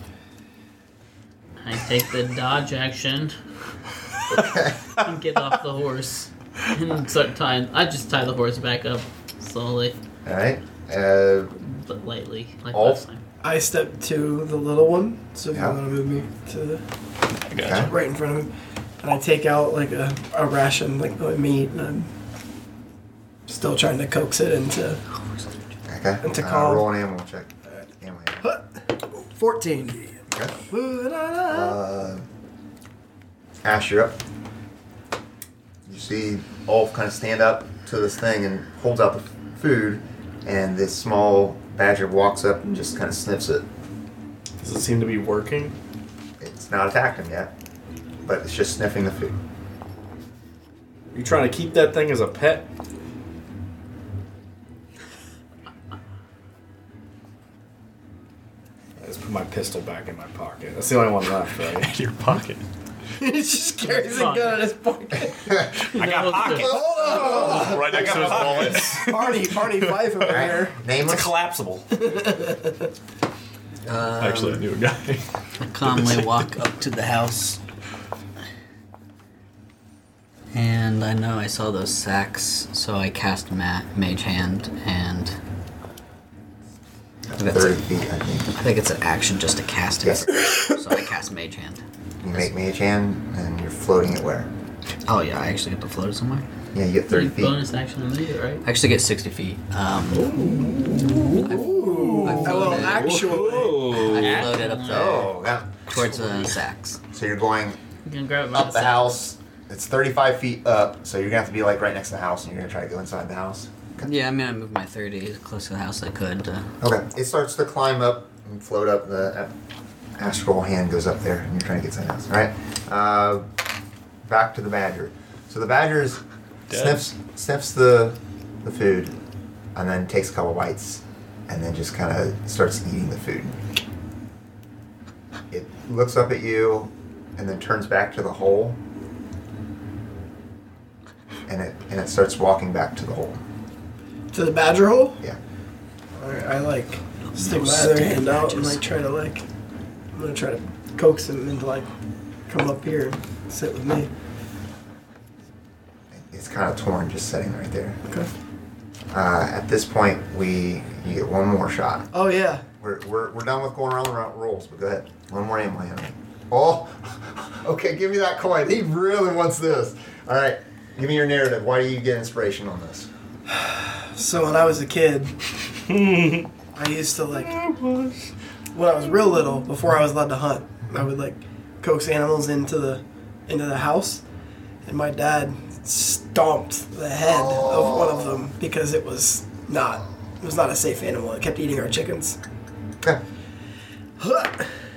I take the dodge action and get off the horse and start tying. I just tie the horse back up slowly All right. Uh, but lightly, like All- last time. I step to the little one, so if Yeah. you want to move me to the, okay. right in front of him, and I take out like a, a ration like of meat, and I'm still trying to coax it into Okay. And to uh, call- roll an animal check. Uh, Animal. handling. fourteen. Okay. Woo-da-da. Uh, Ash, you're up. You see Ulf kind of stand up to this thing and holds out the f- food, and this small badger walks up and just kind of sniffs it. Does it seem to be working? It's not attacked him yet, but it's just sniffing the food. You trying to keep that thing as a pet? I just put my pistol back in my pocket. That's the only one left, right? Your pocket. He just carries a gun in his pocket. I got pockets. Right next to his wallet. Party, party five over here. Nameless. collapsible. Actually, I knew a guy. I calmly walk up to the house. And I know I saw those sacks, so I cast ma- Mage Hand, and I think, that's Thirty a, feet, I think. I think it's an action just to cast it. Yes. So I cast Mage Hand. You make me a hand, and you're floating it where? Oh yeah, I actually get to float it somewhere. Yeah, you get thirty You feet. bonus action to move it, right? I actually get 60 feet. Um, Well, actually, I float it up there Oh, yeah. towards the sacks. So you're going You can grab it by up the side. house. It's thirty-five feet up, so you're gonna have to be like right next to the house, and you're gonna try to go inside the house. Yeah, I mean, I moved my 30 as close to the house as I could. Uh, Okay. It starts to climb up and float up. The a- astral hand goes up there, and you're trying to get to the house. All right. Uh, back to the badger. So the badger is- Dead. sniffs sniffs the the food, and then takes a couple bites, and then just kind of starts eating the food. It looks up at you, and then turns back to the hole, and it and it starts walking back to the hole. to the badger hole. Yeah. All right, I like stick my Stick other hand out and badges. like try to like. I'm gonna try to coax him into like come up here and sit with me. It's kind of torn, just sitting right there. Okay. Uh, at this point, we you get one more shot. Oh yeah. We're, we're, we're done with going around the ro- rolls, but go ahead. One more ammo, Henry. Oh, okay. Give me that coin. He really wants this. All right. Give me your narrative. Why do you get inspiration on this? So when I was a kid, I used to like when I was real little before I was allowed to hunt. I would like coax animals into the into the house, and my dad stomped the head of one of them because it was not it was not a safe animal. It kept eating our chickens.